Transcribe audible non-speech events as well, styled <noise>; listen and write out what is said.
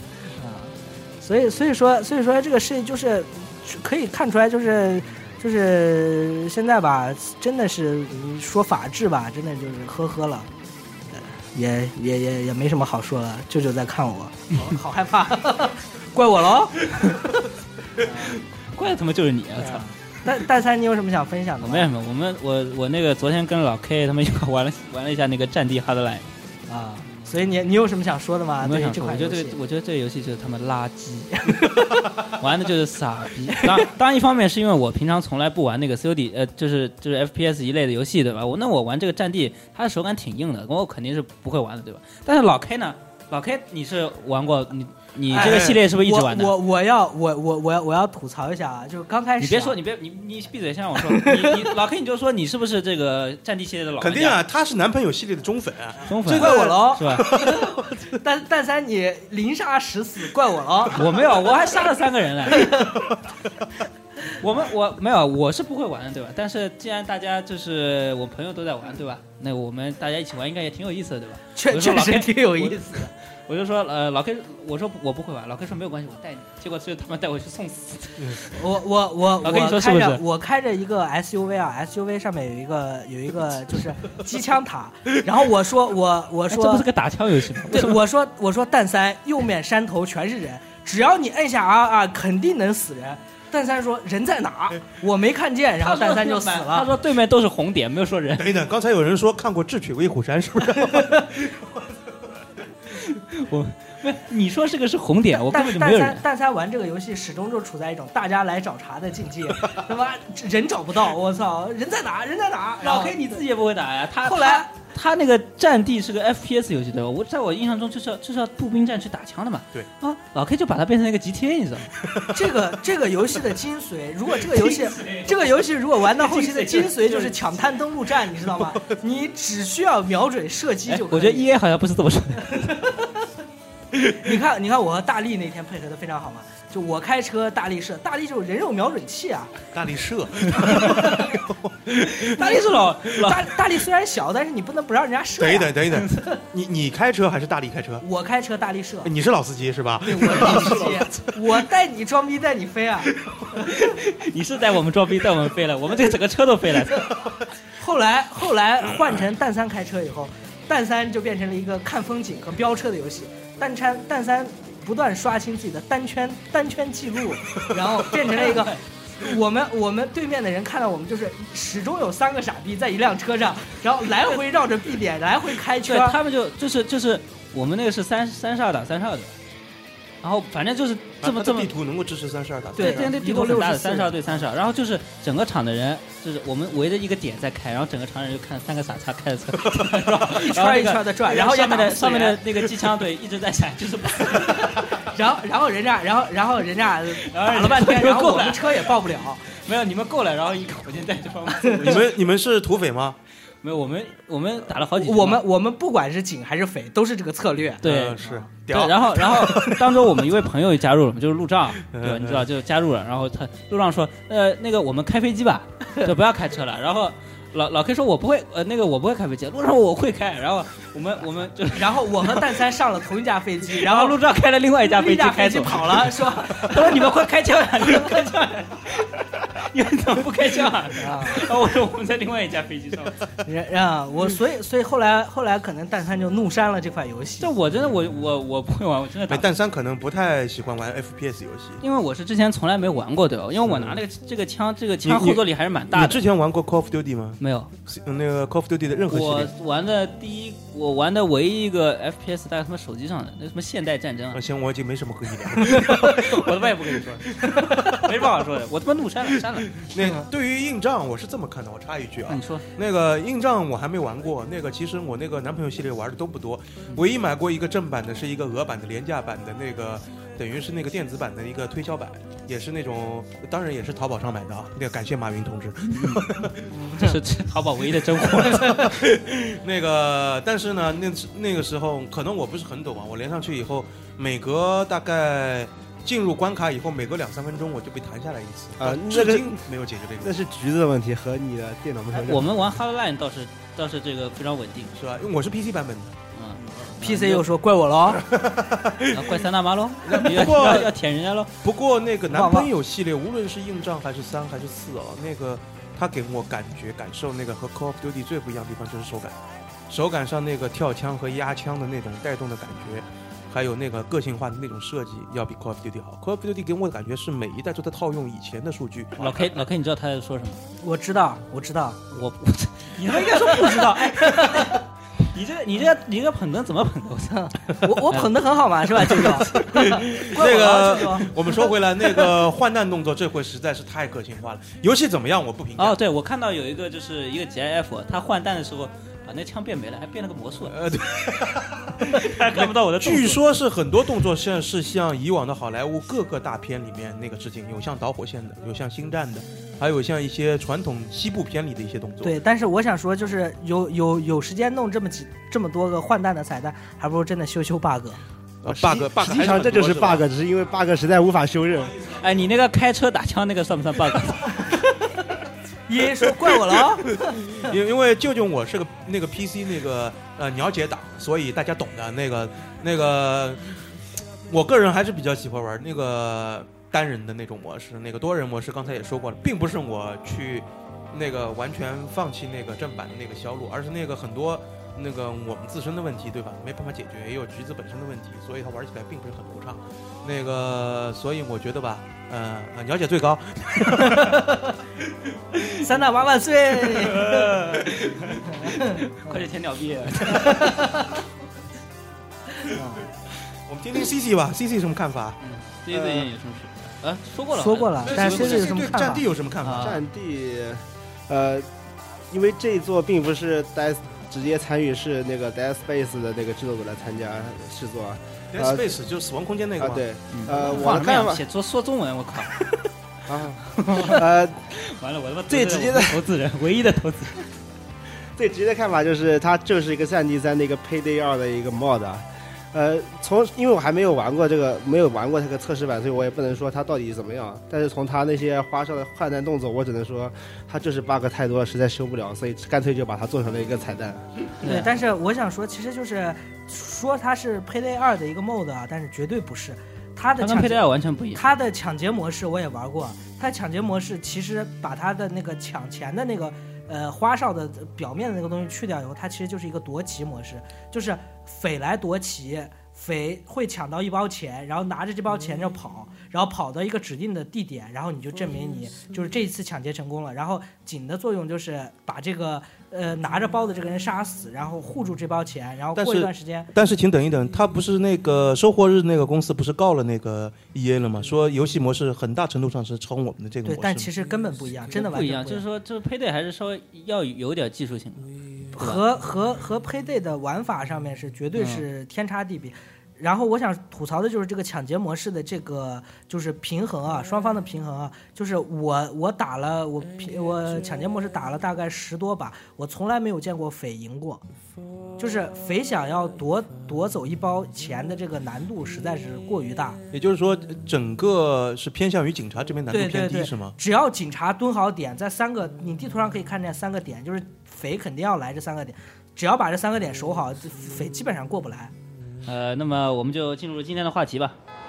所以所以说所以说这个事情就是可以看出来，就是就是现在吧，真的是你说法治吧，真的就是呵呵了。也也也也没什么好说了，舅舅在看我，好害怕， <laughs> 怪我哦喽。怪他妈就是你啊！操！蛋蛋三，你有什么想分享的我吗？没什么，我们我我那个昨天跟老 K 他们一块玩了玩了一下那个《战地哈德莱》，啊，所以你你有什么想说的吗？我啊对于想这说，我款觉游得这戏个，我觉得这个游戏就是他妈垃圾， <laughs> 玩的就是傻逼。当当然一方面是因为我平常从来不玩那个 COD，呃，就是就是 FPS 一类的游戏，对吧？我那我玩这个《战地》，它的手感挺硬的，我肯定是不会玩的，对吧？但是老 K 呢，老 K 你是玩过，你你这个系列是不是一直玩的？哎我我我要我我我要我要吐槽一下啊，就是刚开始、你啊，别说，你别你你闭嘴，先让我说。你你老 K 你就说你是不是这个《战地》系列的老玩肯定家，啊，他是男朋友系列的忠粉啊。中粉这怪我喽，是吧？ <laughs> 蛋蛋三，你零杀十死，怪我喽。我没有，我还杀了三个人嘞。我们我没有，我是不会玩的，对吧？但是既然大家就是我朋友都在玩，对吧？那我们大家一起玩应该也挺有意思的，对吧？确我说确老实天挺有意思的。我就说，呃，老 K，我说我不会玩，老 K 说没有关系，我带你。结果就他妈带我去送死，我我我老跟你说我是开不是着我开着一个 SUV 啊，SUV 上面有一个有一个就是机 <laughs> 枪塔，然后我说我我哎这不说是个打枪游戏吗？为对什么我说我说蛋三，右面山头全是人，只要你摁下 R 啊，肯定能死人。蛋三说人在哪？我没看见，然后蛋三就死他了。说对面都是红点，没有说人。等一等，刚才有人说看过《智取威虎山》，是不是？ <laughs> 你说这个是红点，我根但本就没蛋有三人。蛋三玩这个游戏始终就处在一种大家来找茬的境 <laughs> 界，他妈人找不到，我操，人在哪？人在哪？然老后 K 你自己也不会打呀，他后来他那个战地是个 FPS 游戏对吧？我在我印象中就是要就是要步兵战去打枪的嘛。对啊，老 K 就把它变成一个 GTA，你知道吗？这个这个游戏的精髓，如果这个游戏这个游戏如果玩到后期的精髓就是抢滩登陆战，你知 <laughs> 道吗？你只需要瞄准射击哎就可以。我觉得 EA 好像不是这么说的。你看，你看我和大力那天配合的非常好嘛，就我开车，大力射，大力就是人肉瞄准 <laughs> 器啊。 <laughs> 大力射，大力是老老大大力虽然小，但是你不能不让人家射、 <laughs> 等一呀等，等一等，你你开车还是大力开车？我开车，大力射。你是老司机是吧？对，我是司机，我带你装逼带你飞啊！ <laughs> 你是在我们装逼，带我们飞了，我们这个整个车都飞了。后来后来换成蛋三开车以后，蛋三就变成了一个看风景和飙车的游戏。蛋三蛋三不断刷新自己的单圈单圈记录，然后 <laughs> 变成了一个。我们我们对面的人看到我们就是始终有三个傻逼在一辆车上，然后来回绕着 B 点来回开对圈，他们就就是就是我们那个是三三十二打三十二的，然后反正就是这么它这的么地图能够支持三十二打啊字。对对，那一地共图很大的64三十二对三十二，然后就是整个场的人，就是我们围着一个点在开，然后整个场的人就看三个傻叉开着车， <laughs> 一然后那个圈一圈的转，然后后上面的也打不死上面人的那个机枪对一直在闪， <laughs> 就是不死然后然后人家，然后然后人家然后打了半天，人家然后我过来们车也爆不了。没有你们过来，然后一个火箭弹就把我们射你回去。们你们是土匪吗？没有我们我们打了好几局嘛，我们我们不管是警还是匪，都是这个策略。对呃。是对，屌。然后然后当中我们一位朋友也加入了，就是路障，对吧？嗯你知道就加入了，然后他路障说，呃，那个我们开飞 <laughs> 机吧，就不要开车了。然后老老 K 说我不会，呃，那个我不会开飞机，路上我会开。然后我们我们就 <laughs> <laughs> 然后我和蛋三上了同一架飞机， <laughs> 然然后后路障开了另外一架另飞一机架开飞机走，跑 <laughs> 了，说他 <laughs> 说你们快开枪啊，你们开枪啊，你们怎么不开枪啊？啊， <laughs> 然后我说我们在另外一架飞机上。 <laughs> 然后啊我所以所以后来后来可能蛋三就怒删了这款游戏这。我真的我我我不会玩，我真的打哎不蛋三可能不太喜欢玩 FPS 游戏。因为我是之前从来没玩过，对哦吧？因为我拿那个这个枪，这个枪你你后坐力还是蛮大你的之。前玩过 Call of Duty 吗？没有，嗯那个 Call of Duty 的任何系我列？玩的第一，我玩的唯一一个 FPS 在他们手机上的，那什么现代战争啊啊，，行，我已经没什么和你聊了。 <laughs> 我他妈也不跟你说， <laughs> 没办法说的，我他妈怒删了， <laughs> 删了。那对于硬仗，我是这么看的，我插一句啊那，你 <laughs> 说，那个硬仗我还没玩过，那个其实我那个男朋友系列玩的都不多，唯一买过一个正版的是一个俄版的廉价版的那个，等于是那个电子版的一个推销版，也是那种，当然也是淘宝上买的啊。那个感谢马云同志。这是这淘宝唯一的真货。 <laughs> 那个，但是呢，那时那个时候可能我不是很懂啊，我连上去以后，每隔大概进入关卡以后，每隔两三分钟我就被弹下来一次啊但那个至今没有解决这个那问题，是橘子的问题和你的电脑没什哎么我关系。们玩 Hardline 倒是倒是这个非常稳定，是吧？因为我是 PC 版本的。嗯 PC 又说怪我喽，啊怪三大妈喽，不过要要舔人家喽。不过那个男旺旺朋友系列，无论是硬仗还是三还是四哦，那个他给我感觉感受那个和 Call of Duty 最不一样的地方就是手感，手感上那个跳枪和压枪的那种带动的感觉，还有那个个性化的那种设计，要比 Call of Duty 好。Call of Duty 给我的感觉是每一代都在套用以前的数据。老 K 老 K，你知道他在说什么？我知道我知道，我，你他妈应该说不 <laughs> 知道。哎你这你这你这捧哏啊怎么捧的？我操！我我捧的很好嘛，是吧，舅舅？怪那我喽，<laughs> 舅个舅。我们说回来，那个患难动作这回实在是太个性化了。游戏怎么样我不评价。哦，对，我看到有一个就是一个 GIF，他换弹的时候把那枪变没了，还变了个魔 <laughs> 术，呃，对，还看不到我的动作。呃据说是很多动作像是像以往的好莱坞各个大片里面那个致敬，有像导火线的，有像星战的，还有像一些传统西部片里的一些动 <laughs> 作。，对，但是我想说，就是有有有时间弄这么几这么多个换弹的彩蛋，还不如真的修修 <laughs> bug。呃实际 bug bug 实际上这就是 bug，只是因为 bug 实在无法修正。哎，你那个开车打枪那个算不算 bug？爷爷说怪我喽， <laughs> 因因为舅舅我是个那个 PC 那个呃鸟姐党，所以大家懂的那个那个，我个人还是比较喜欢玩那个单人的那种模式，那个多人模式刚才也说过了，并不是我去那个完全放弃那个正版的那个销路，而是那个很多那个我们自身的问题，对吧？没办法解决，也有橘子本身的问题，所以它玩起来并不是很流畅。那个，所以我觉得吧，呃，啊鸟姐最高，三大娃万岁！ <laughs> 快去舔鸟币。啊我们听听 C C 吧，C C 什么看法？嗯，第 <laughs> 一次也有什么事？啊，说过了，说过了，但是 C 现在有 C 什么对看战法地？有什么看法？啊战地，呃，因为这一座并不是 Death 直接参与，是那个 Death Space 的那个制作组来参加制作啊。 Dead Space 就是死亡空间那个啊，吗？对，嗯呃，我画的看法面写作说中文，我 <laughs> 靠！ <laughs> 啊，呃，完了，我他妈最得罪直接了我投资人，唯一的投资人。最直接的看法就是它就是一个《战地三》的一个 Payday 二的一个 mod 啊。呃，从因为我还没有玩过这个，没有玩过这个测试版，所以我也不能说它到底怎么样。但是从它那些花哨的换弹动作，我只能说它就是 bug 太多了，实在修不了，所以干脆就把它做成了一个彩蛋。对，但是我想说，其实就是说它是 Payday 二的一个 mod 啊，但是绝对不是。它的他抢跟佩劫戴啊尔完全嗯不一样。它的抢劫模式我也玩过，它抢劫模式其实把它的那个抢钱的那个呃花哨的表面的那个东西去掉以后，它其实就是一个夺旗模式，就是匪来夺旗，匪会抢到一包钱，然后拿着这包钱就跑，嗯然后跑到一个指定的地点，然后你就证明你就是这一次抢劫成功了。然后警的作用就是把这个呃拿着包的这个人杀死，然后护住这包钱，然后但过是一段时间，但是请等一等，他不是那个收获日那个公司不是告了那个 E A 了吗？说游戏模式很大程度上是超我们的这个模对式，。但其实根本不一样， <laughs> 真的完不全一样，就是说，就是配对还是稍微要有点技术性的。对吧和和和 Payday 的玩法上面是绝对嗯是天差地别。然后我想吐槽的就是这个抢劫模式的这个就是平衡啊，双方的平衡啊，就是我我打了我嗯平我抢劫模式打了大概十多把，我从来没有见过匪赢过，就是匪想要夺夺走一包钱的这个难度实在是过于大。也就是说，整个是偏向于警察这边难度对偏对低对，是吗？只要警察蹲好点，在三个你地图上可以看见三个点，就是匪肯定要来这三个点，只要把这三个点守好，匪基本上过不来。呃，那么我们就进入今天的话题吧。